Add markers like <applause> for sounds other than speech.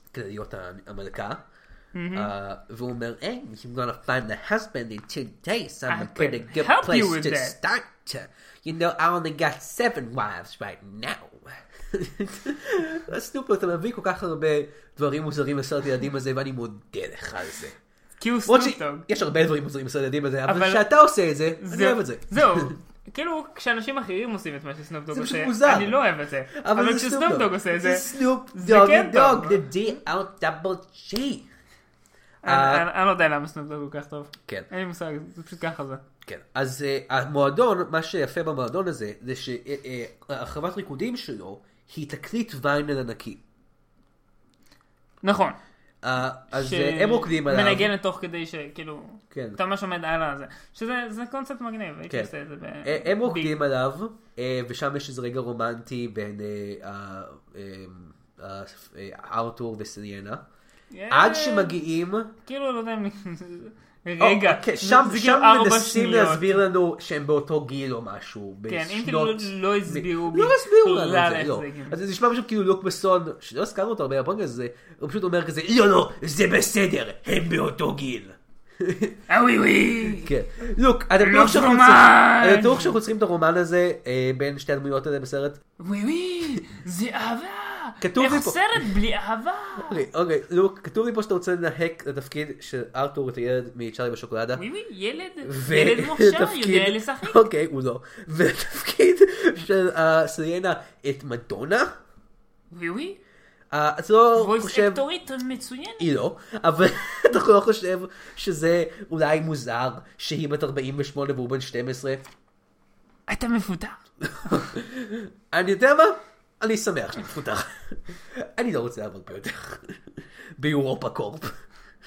כדי להיות ה- המלכה. Mm-hmm. אה, והוא אומר, היי, you're gonna find a husband in two days, I'm a I pretty can good help you place with to that." start. You know, I only got seven wives right now. <laughs> סנופר, אתה מביא כל כך הרבה דברים מוזרים לסרט ילדים הזה, ואני מודה לך על זה. כי הוא למרות סנאפדוג. שיש הרבה דברים מוזרים לסרט ילדים הזה, אבל אבל- כשאתה עושה את זה, אני אוהב את זה. <laughs> זהו. כאילו, כשאנשים אחרים עושים את מה שסנאפדוג זה פשוט עושה, מוזר. אני לא אוהב את זה. אבל כשסנאפדוג עושה את זה, זה סנופ זה דוג, כן דוג, טוב. the D-L-G. אה. אני אני- אני לא יודע למה סנאפדוג הוא כל כך טוב. כן. אין לי מושג, זה פשוט ככה זה. כן. אז אה, המועדון, מה שיפה במועדון הזה, זה שהרחבת ריקודים שלו היא תקליט ויינל ענקי. נכון. אה, אז ש- אה, הם רוקדים עליו. מנגנת תוך כדי שכאילו, כן. אתה ממש עומד על הזה. שזה זה קונספט מגניב, הייתי כן. עושה את זה. ב- אה, הם ב- רוקדים עליו, אה, ושם יש איזה רגע רומנטי בין אה, אה, אה, אה, ארתור וסליאנה. אה, עד שמגיעים... כאילו, לא יודע אם... רגע, אוקיי, זה- שם זה כאילו שם ארבע מנסים שניות. להסביר לנו שהם באותו גיל או משהו. כן, אם בשנות- כאילו לא הסבירו לא הסבירו לנו בכלל את זה, איך לא. זה כן. הגיוני. אז זה נשמע פשוט כאילו לוק בסון, שלא הזכרנו אותו הרבה בפרק הזה, הוא פשוט אומר כזה, לא, לא, זה בסדר, הם באותו גיל. אה, וואי וואי. כן. לוק, אתה בטוח שאנחנו רומן! צריכים- אתה בטוח שאנחנו צריכים את הרומן הזה אה, בין שתי הדמויות האלה בסרט? וואי וואי, זה אהבה. כתוב לי איך פה- סרט בלי אהבה? אוקיי, אוקיי, לוק, כתוב לי פה שאתה רוצה לנהק לתפקיד של ארתור את הילד מצ'ארלי בשוקולדה. וואי וואי, ילד, ו- ילד <laughs> מוכשר לתפקיד- יודע לשחק. אוקיי, הוא לא. ולתפקיד של אה, סליאנה את מדונה. וואי וואי, אה, אתה לא וויס חושב... אקטורית מצוינת. היא לא, אבל <laughs> אתה לא חושב שזה אולי מוזר שהיא בת 48 והוא בן 12? אתה מפוטר. <laughs> אני יודע מה? אני שמח שאני מפוטר. <laughs> אני לא רוצה לעבוד פה יותר. <laughs> באירופה קורפ. <laughs>